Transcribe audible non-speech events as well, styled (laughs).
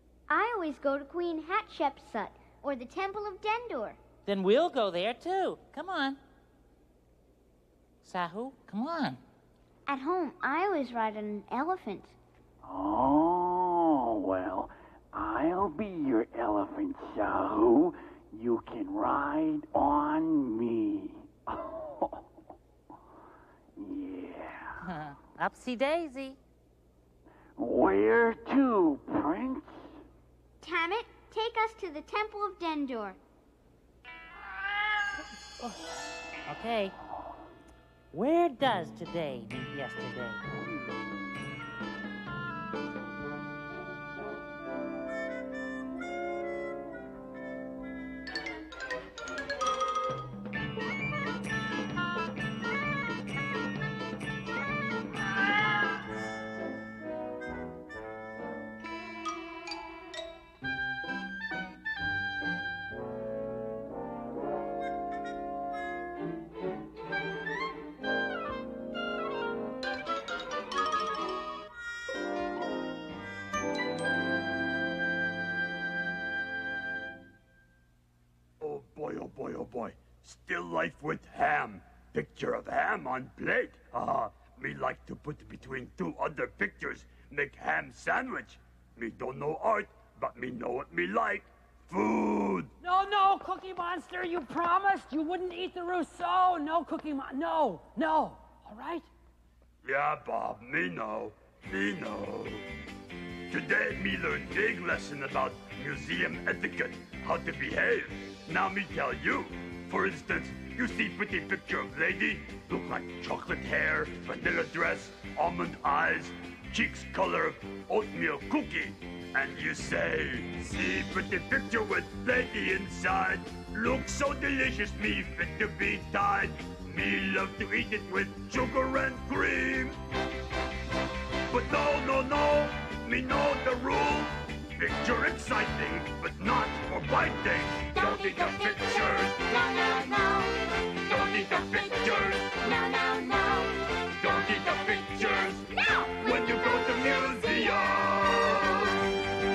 I always go to Queen Hatshepsut or the Temple of Dendur. Then we'll go there too. Come on. Sahu, come on. At home, I always ride on an elephant. Oh, well, I'll be your elephant, Sahu. You can ride on me. (laughs) yeah. Upsy daisy. Where to, Prince? Tammet, take us to the Temple of Dendur. Okay. Where does today meet yesterday? Picture of ham on plate. Ah, me like to put between two other pictures. Make ham sandwich. Me don't know art, but me know what me like. Food. No, no, Cookie Monster, you promised you wouldn't eat the Rousseau. No, Cookie Mon. No, no. All right? Yeah, Bob, me know. Me know. Today me learn big lesson about museum etiquette, how to behave. Now me tell you. For instance, you see pretty picture of lady, look like chocolate hair, vanilla dress, almond eyes, cheeks color of oatmeal cookie. And you say, see pretty picture with lady inside. Looks so delicious, me fit to be tied. Me love to eat it with sugar and cream. But no, no, no, me know the rule. Picture exciting, but not for biting. Don't eat the pictures. No, no, no. Don't eat the pictures. No, no, no. Don't eat the pictures. No. When you go to museum.